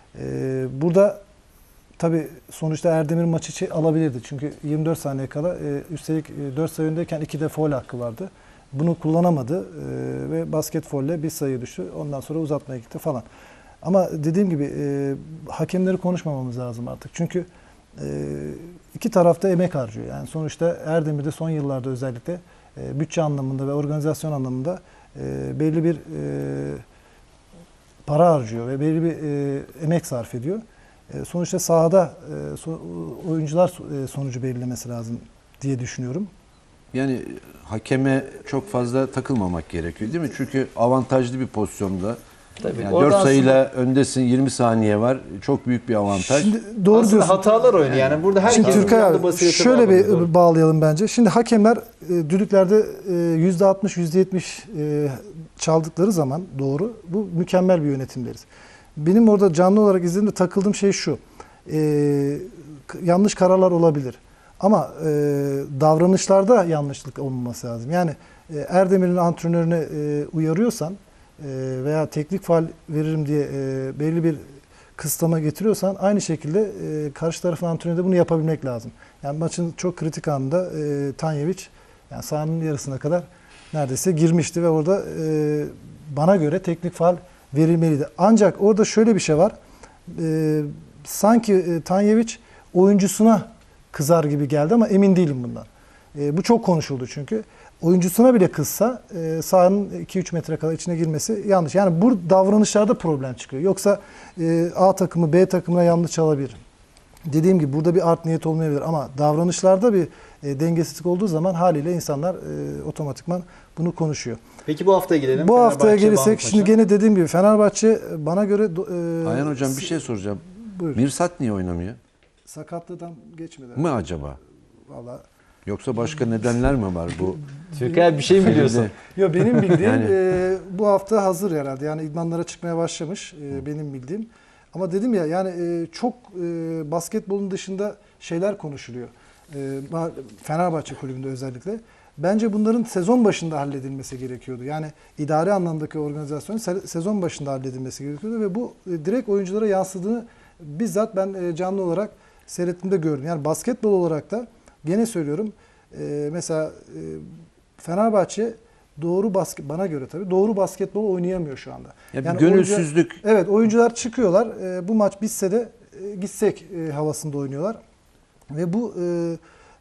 E, burada tabii sonuçta Erdemir maçı alabilirdi. Çünkü 24 saniye kala e, üstelik e, 4 sayı öndeyken 2 de foul hakkı vardı. Bunu kullanamadı e, ve basket folle bir sayı düştü. Ondan sonra uzatmaya gitti falan. Ama dediğim gibi hakemleri konuşmamamız lazım artık. Çünkü iki tarafta emek harcıyor. Yani sonuçta Erdemir'de son yıllarda özellikle bütçe anlamında ve organizasyon anlamında e, belli bir para harcıyor ve belli bir emek sarf ediyor. Sonuçta sahada oyuncular so- sonucu belirlemesi lazım diye düşünüyorum. Yani hakeme çok fazla takılmamak gerekiyor değil mi? Çünkü avantajlı bir pozisyonda. Tabii. Yani Orada 4 sayıyla öndesin 20 saniye var. Çok büyük bir avantaj. Şimdi doğru aslında diyorsun. hatalar oyunu yani burada Şimdi herkesin Türkay abi şöyle bir Doğru. bağlayalım bence. Şimdi hakemler e, düdüklerde e, %60 %70 e, çaldıkları zaman doğru bu mükemmel bir yönetim deriz. Benim orada canlı olarak izlediğimde takıldığım şey şu. E, yanlış kararlar olabilir. Ama e, davranışlarda yanlışlık olmaması lazım. Yani e, Erdemir'in antrenörüne e, uyarıyorsan e, veya teknik faal veririm diye e, belli bir kısıtlama getiriyorsan aynı şekilde e, karşı tarafın antrenörü de bunu yapabilmek lazım. Yani maçın çok kritik anında e, Tanyevic yani sahanın yarısına kadar neredeyse girmişti ve orada e, bana göre teknik faal verilmeliydi. Ancak orada şöyle bir şey var. E, sanki e, Tanyevic oyuncusuna kızar gibi geldi ama emin değilim bundan. E, bu çok konuşuldu çünkü. Oyuncusuna bile kızsa e, sahanın 2-3 metre kadar içine girmesi yanlış. Yani bu davranışlarda problem çıkıyor. Yoksa e, A takımı B takımına yanlış çalabilir. Dediğim gibi burada bir art niyet olmayabilir ama davranışlarda bir e, dengesizlik olduğu zaman haliyle insanlar e, otomatikman bunu konuşuyor. Peki bu haftaya gelelim. Bu haftaya gelirsek şimdi gene dediğim gibi Fenerbahçe bana göre e, Ayhan hocam bir şey soracağım. buyur. Mirsat niye oynamıyor? Sakatlıdan geçmedi. Mı acaba? Vallahi Yoksa başka nedenler mi var bu? Türkay bir şey mi biliyorsun? Yo benim bildiğim Yani- e, bu hafta hazır herhalde. Yani idmanlara çıkmaya başlamış e, benim bildiğim. Ama dedim ya yani e, çok e, basketbolun dışında şeyler konuşuluyor. E, ba- Fenerbahçe kulübünde özellikle. Bence bunların sezon başında halledilmesi gerekiyordu. Yani idari anlamdaki organizasyonun se- sezon başında halledilmesi gerekiyordu ve bu e, direkt oyunculara yansıdığını bizzat ben e, canlı olarak seyrettiğimde gördüm. Yani basketbol olarak da gene söylüyorum e, mesela e, Fenerbahçe doğru basket bana göre tabii doğru basketbol oynayamıyor şu anda. Ya Yani gönülsüzlük. oyuncular- evet oyuncular çıkıyorlar. e, bu maç bitse de e, gitsek e, havasında oynuyorlar. Ve bu e,